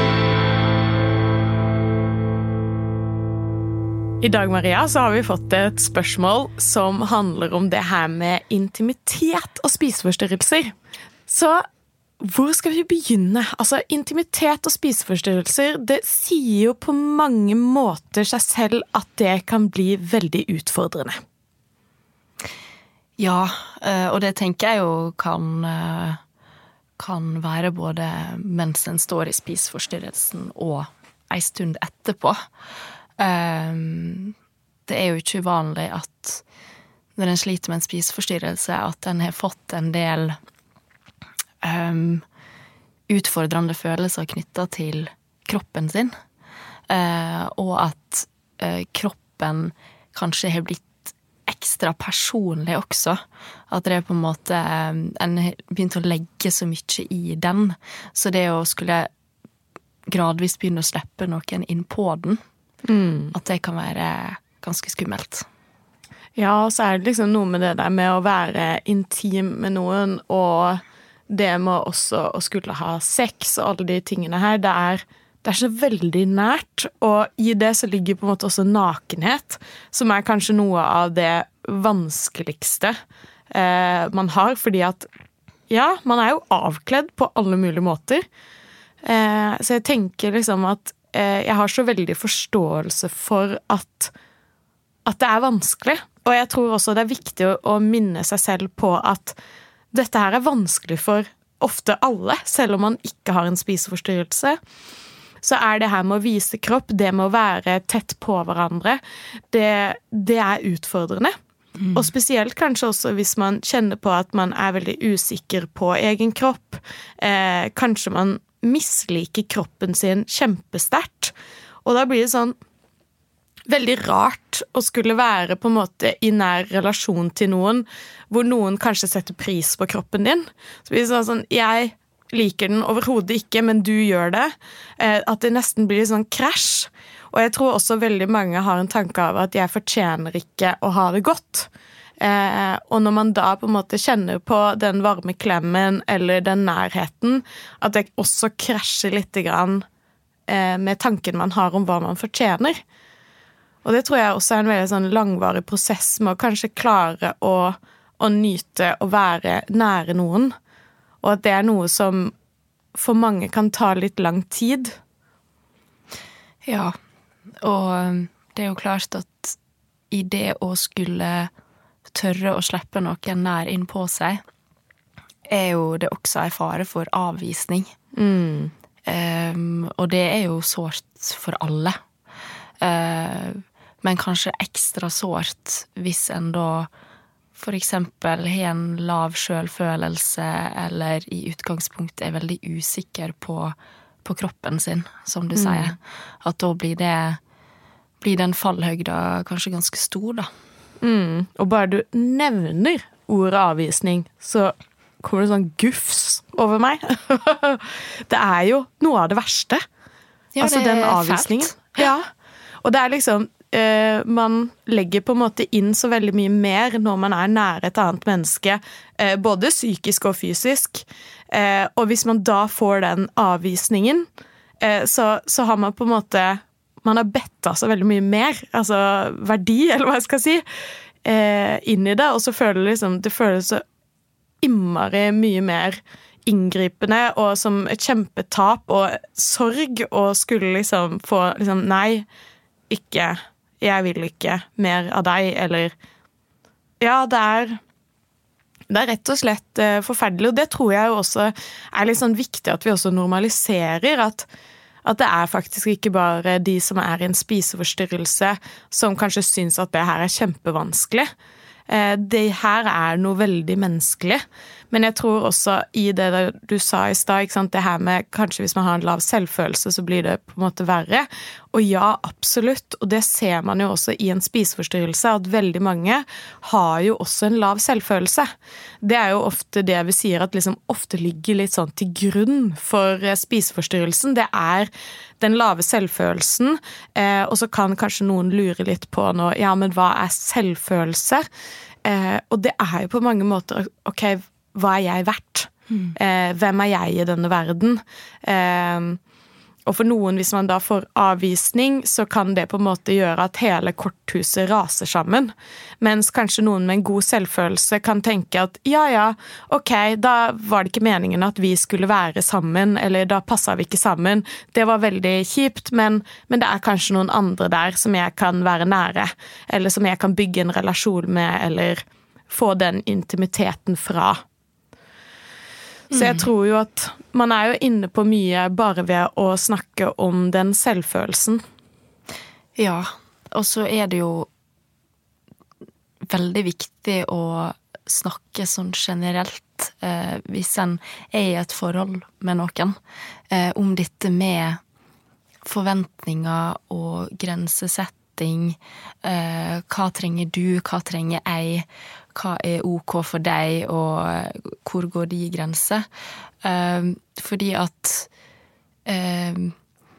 I dag Maria, så har vi fått et spørsmål som handler om det her med intimitet og spiseforstyrrelser. Så hvor skal vi begynne? Altså, Intimitet og spiseforstyrrelser det sier jo på mange måter seg selv at det kan bli veldig utfordrende. Ja, eh, og det tenker jeg jo kan eh, kan være både mens en står i spiseforstyrrelsen og ei stund etterpå. Um, det er jo ikke uvanlig at når en sliter med en spiseforstyrrelse, at en har fått en del um, utfordrende følelser knytta til kroppen sin. Uh, og at uh, kroppen kanskje har blitt ekstra personlig også. At det er på en måte um, En har begynt å legge så mye i den. Så det å skulle gradvis begynne å slippe noen inn på den, Mm. At det kan være ganske skummelt. Ja, og så er det liksom noe med det der med å være intim med noen, og det med også å skulle ha sex og alle de tingene her. Det er, det er så veldig nært, og i det så ligger på en måte også nakenhet, som er kanskje noe av det vanskeligste eh, man har, fordi at ja, man er jo avkledd på alle mulige måter. Eh, så jeg tenker liksom at Eh, jeg har så veldig forståelse for at, at det er vanskelig. Og jeg tror også det er viktig å, å minne seg selv på at dette her er vanskelig for ofte alle, selv om man ikke har en spiseforstyrrelse. Så er det her med å vise kropp, det med å være tett på hverandre, det, det er utfordrende. Mm. Og spesielt kanskje også hvis man kjenner på at man er veldig usikker på egen kropp. Eh, kanskje man misliker kroppen sin kjempesterkt. Og da blir det sånn veldig rart å skulle være på en måte i nær relasjon til noen hvor noen kanskje setter pris på kroppen din. Så blir det sånn Jeg liker den overhodet ikke, men du gjør det. Eh, at det nesten blir sånn krasj. Og jeg tror også veldig mange har en tanke av at jeg fortjener ikke å ha det godt. Eh, og når man da på en måte kjenner på den varme klemmen eller den nærheten, at det også krasjer litt grann, eh, med tanken man har om hva man fortjener. Og det tror jeg også er en veldig sånn langvarig prosess med å kanskje klare å, å nyte å være nære noen. Og at det er noe som for mange kan ta litt lang tid. Ja, og um, det er jo klart at i det å skulle tørre å slippe noen nær inn på seg, er jo det også en fare for avvisning. Mm. Um, og det er jo sårt for alle. Uh, men kanskje ekstra sårt hvis en da eksempel har en lav sjølfølelse, eller i utgangspunktet er veldig usikker på, på kroppen sin, som du mm. sier. At da blir det blir den fallhøgda kanskje ganske stor, da. Mm. Og bare du nevner ordet avvisning, så kommer det sånn gufs over meg. det er jo noe av det verste. Ja, altså det den avvisningen. Ja. Og det er liksom eh, Man legger på en måte inn så veldig mye mer når man er nære et annet menneske, eh, både psykisk og fysisk. Eh, og hvis man da får den avvisningen, eh, så, så har man på en måte man har betta så veldig mye mer, altså verdi, eller hva jeg skal si, eh, inn i det. Og så føler det liksom Det føles så innmari mye mer inngripende og som et kjempetap og sorg å skulle liksom få liksom Nei, ikke Jeg vil ikke mer av deg, eller Ja, det er det er rett og slett eh, forferdelig, og det tror jeg også er litt sånn viktig at vi også normaliserer. At at det er faktisk ikke bare de som er i en spiseforstyrrelse, som kanskje syns at det her er kjempevanskelig. Eh, det her er noe veldig menneskelig. Men jeg tror også i det du sa i stad, det her med kanskje hvis man har en lav selvfølelse, så blir det på en måte verre. Og ja, absolutt, og det ser man jo også i en spiseforstyrrelse, at veldig mange har jo også en lav selvfølelse. Det er jo ofte det vi sier at liksom ofte ligger litt sånn til grunn for eh, spiseforstyrrelsen. Det er den lave selvfølelsen, eh, og så kan kanskje noen lure litt på nå, ja, men hva er selvfølelse? Eh, og det er jo på mange måter OK, hva er jeg verdt? Mm. Eh, hvem er jeg i denne verden? Eh, og for noen, hvis man da får avvisning, så kan det på en måte gjøre at hele korthuset raser sammen. Mens kanskje noen med en god selvfølelse kan tenke at ja ja, ok, da var det ikke meningen at vi skulle være sammen, eller da passa vi ikke sammen. Det var veldig kjipt, men, men, det er kanskje noen andre der som jeg kan være nære, eller som jeg kan bygge en relasjon med, eller få den intimiteten fra. Så jeg mm. tror jo at man er jo inne på mye bare ved å snakke om den selvfølelsen. Ja, og så er det jo veldig viktig å snakke sånn generelt, eh, hvis en er i et forhold med noen, eh, om dette med forventninger og grensesetting. Eh, hva trenger du, hva trenger jeg? Hva er ok for deg, og hvor går de grenser? Uh, fordi at uh,